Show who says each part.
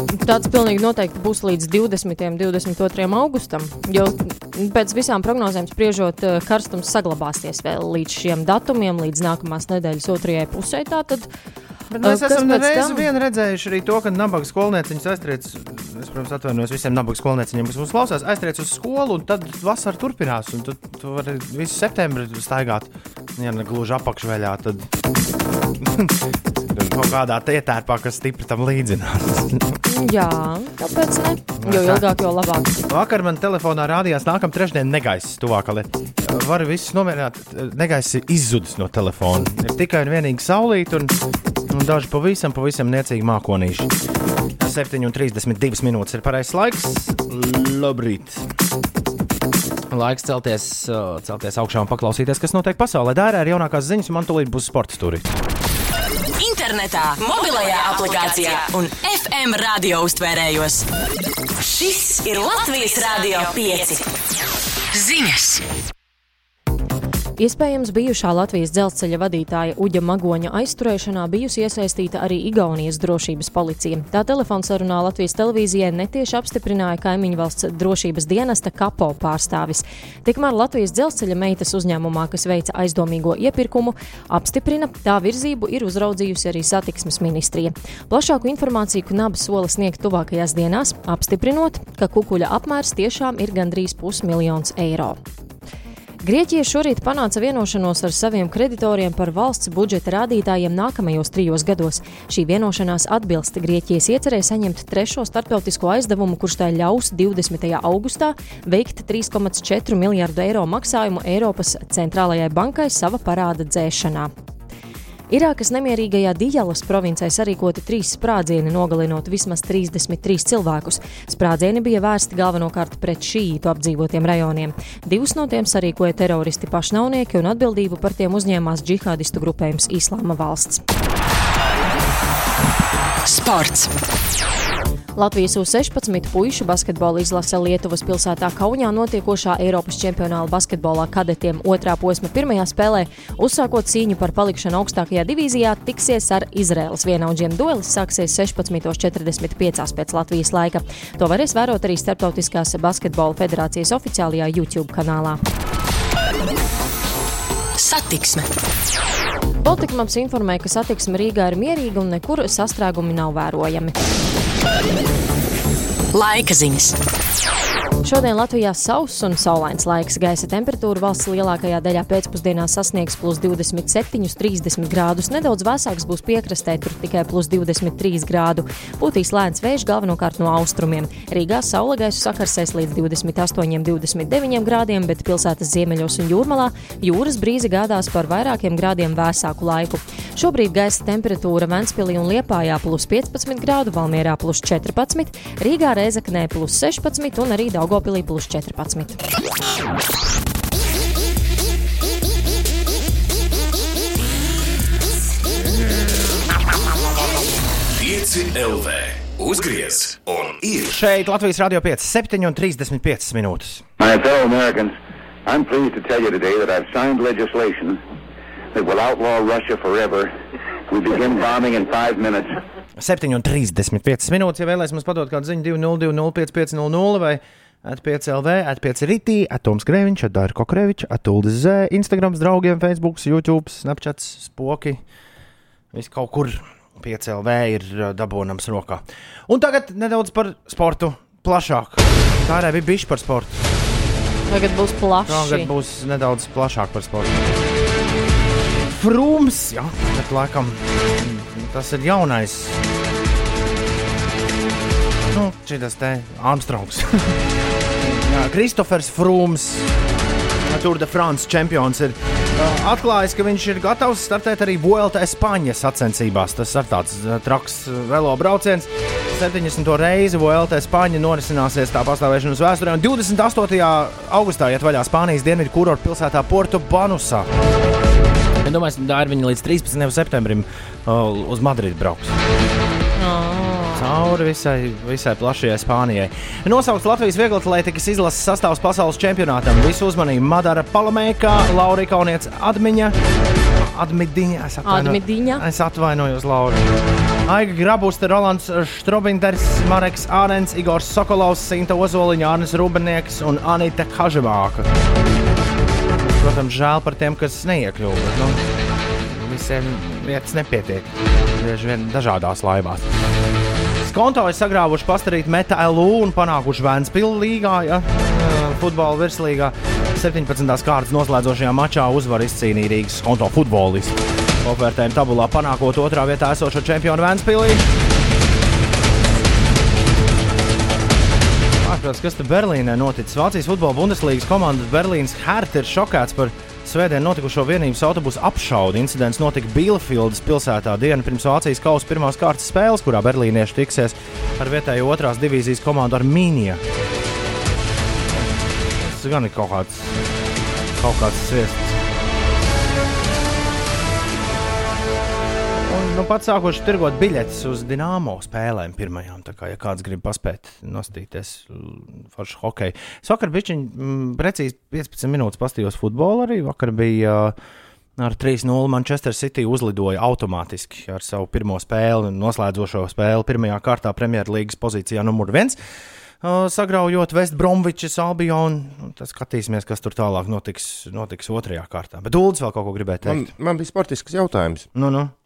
Speaker 1: Tāds pilnīgi noteikti būs līdz 20. un 22. augustam. Jo pēc visām prognozēm spriežot, eh, karstums saglabāsies vēl līdz šiem datumiem, līdz nākamās nedēļas otrajai pusē. Tātad,
Speaker 2: Bet mēs esam
Speaker 1: tam?
Speaker 2: vien redzējuši arī to, ka nabaga skolnieciņš aiztriec. Es, protams, atvainojos visiem nabaga skolnieciņiem, kas mūs klausās, aiztriec uz skolu, un tad vasara turpinās. Un tu, tu vari visu septembri staigāt, ja ne gluži apakšveļā, tad kaut kādā ietērpā, kas stipri tam līdzinās.
Speaker 1: jā, kāpēc ne? Jo ilgāk, jo labāk.
Speaker 2: Vakar man telefonā rādījās, nākamā trešdiena negaiss tuvākā lieta. Varu visus nomierināt, negaiss izzudis no telefona. Ir tikai un vienīgi saulīt, un daži pavisam, pavisam niecīgi mākonīši. 7,32 minūtes ir pareizais laiks. Labrīt! Laiks celties, celties augšā un paklausīties, kas notiek pasaulē. Dārā ir jaunākās ziņas, un man tūlīt būs sporta stūri.
Speaker 3: Internetā, mobilajā aplikācijā un FM radio uztvērējos. Šis ir Latvijas Rādio 5. Ziņas!
Speaker 1: Iespējams, bijušā Latvijas dzelzceļa vadītāja Uģa Magoņa aizturēšanā bijusi iesaistīta arī Igaunijas drošības policija. Tā telefonsarunā Latvijas televīzijai netieši apstiprināja kaimiņu valsts drošības dienesta kapo pārstāvis. Tikmēr Latvijas dzelzceļa meitas uzņēmumā, kas veica aizdomīgo iepirkumu, apstiprina, tā virzību ir uzraudzījusi arī satiksmes ministrija. Plašāku informāciju Knaba sola sniegt tuvākajās dienās, apstiprinot, ka kukuļa apmērs tiešām ir gandrīz pusmiljons eiro. Grieķija šorīt panāca vienošanos ar saviem kreditoriem par valsts budžeta rādītājiem nākamajos trijos gados. Šī vienošanās atbilst Grieķijas iecerēji saņemt trešo starptautisko aizdevumu, kurš tā ļaus 20. augustā veikt 3,4 miljardu eiro maksājumu Eiropas centrālajai bankai sava parāda dzēšanā. Irākas nemierīgajā Dijalas provincē sarīkoti trīs sprādzieni, nogalinot vismaz 33 cilvēkus. Sprādzieni bija vērsti galvenokārt pret šīītu apdzīvotiem rajoniem. Divus no tiem sarīkoja teroristi pašnāvnieki, un atbildību par tiem uzņēmās džihādistu grupējums Islāma valsts.
Speaker 3: Sports!
Speaker 1: Latvijas U-16 puišu basketbola izlase Lietuvas pilsētā Kaunijā notiekošā Eiropas čempionāla basketbolā kadetiem otrā posma pirmajā spēlē, uzsākot cīņu par palikšanu augstākajā divīzijā, tiksies ar Izraēlas vienaudžiem. Duelis sāksies 16.45 pēc Latvijas laika. To varēs vērot arī Startautiskās basketbola federācijas oficiālajā YouTube kanālā.
Speaker 3: Satiksme.
Speaker 1: Baltika mums informēja, ka satiksme Rīgā ir mierīga un nekur sastrēgumi nav vērojami.
Speaker 3: Laika ziņas.
Speaker 1: Šodien Latvijā sauss un saulains laiks. Gaisa temperatūra valsts lielākajā daļā pēcpusdienā sasniegs plus 27, 30 grādus. Nedaudz vēsāks būs piekrastē, tur tikai plus 23 grādu. Būtīs lēns vējš galvenokārt no austrumiem. Rīgā saule gaisu sakarsēs līdz 28, 29 grādiem, bet pilsētas ziemeļos un jūrmalā jūras brīze gādās par vairākiem grādiem vēsāku laiku. Šobrīd gaisa temperatūra Ventspilī un Liepājā plus 15 grādu, Valmierā plus 14, Rīgā Reizeknē plus 16 un arī Daugopilī plus 14.
Speaker 4: Pieci LV uzgriez un ir
Speaker 2: Šeit Latvijas Rādio 5, 7,35 minūtes.
Speaker 5: My fellow Americans, I'm pleased to tell you today that I've signed legislation that will outlaw Russia forever. We begin bombing in five minutes.
Speaker 2: 7,35 minūtes. Ja vēlaties mums padot kādu ziņu, 202-0500 vai atpieclv, atpiecritī, atoms Grēviņš, Dārka Kokreviča, Atuldes Zē, Instagrams draugiem, Facebook, YouTube, Snapchat, spoki. Viss kaut kur 5LV ir uh, dabūnams rokā. Un tagad nedaudz par sportu plašāk. Tā arī bija bijusi par sportu.
Speaker 1: Tagad būs plaši.
Speaker 2: Tagad būs nedaudz plašāk par sportu. Frūms, jā, bet laikam tas ir jaunais. Nu, šis te Armstrongs. Kristofers Frūms, Tour de France čempions, ir uh, atklājis, ka viņš ir gatavs startēt arī Vuelta Espaņas sacensībās. Tas ir tāds uh, traks uh, velo brauciens. 70. reizi Vuelta Espaņa norisināsies tā pastāvēšanas vēsturē, un 28. augustā iet vaļā Spānijas dienvidu kurorta pilsētā Porto Banusā. Es domāju, tā ir viņa līdz 13. septembrim uz Madridi brauks. Cauri visai, visai plašajai Spānijai. Nosaukts Latvijas vieglatlētikas izlases sastāvs pasaules čempionātam. Visu uzmanību Madara Palamēka, Laura Kauniec Admiņa. Admidiņa, es atvaino-
Speaker 1: Admidiņa.
Speaker 2: Es atvainojos, Laura. Aiga Grabuste, Rolands Strobinders, Mareks Ārens, Igors Sokolovs, Sinta Ozoliņa, Arnis Rubinieks un Anita Kaževāka. Protams, žēl par tiem, kas neiekļuva. Nu, visiem vietas nepietiek. Bieži vien dažādās laivās. Skonto ir sagrāvuši pastarīt Meta LU un panākuši Vēnspilsnes līgā, ja, futbola virslīgā. 17. kārtas noslēdzošajā mačā uzvaru izcīnīja Rīgas Skonto futbolists. Kopvērtējuma tabulā panākot otrā vietā esošo čempionu Vēnspilī. Ārprāts, kas te Berlīnē noticis? Vācijas futbola Bundeslīgas komandas Berlīnas Hertha ir šokēts par svētdien notikušo vienības autobusu apšaudu. Incidents notika Bielefildas pilsētā dienu pirms Vācijas kausa pirmās kārtas spēles, kurā berlīnieši tiksies ar vietējo otrās divīzijas komandu Armīniju. Tas gan ir kaut kāds, kaut kāds sviests. Nu, pats sākuši tirgot biļetes uz dīnāmo spēlēm, pirmajām. Tā kā, ja kāds grib paspēt nostīties foršu hokeju. Es vakar biju mm, precīzi 15 minūtes pastījos futbolu arī. Vakar bija uh, ar 3-0 Manchester City uzlidoja automātiski ar savu pirmo spēli, noslēdzošo spēli pirmajā kārtā Premjerlīgas pozīcijā numur 1. Uh, sagraujot Westbromvičs, Albionu. Tad skatīsimies, kas tur tālāk notiks, notiks otrajā kārtā. Bet Dūlis vēl kaut ko gribēja
Speaker 6: Man,
Speaker 2: teikt.
Speaker 6: man bija sportisks jautājums.
Speaker 2: Nu, nu.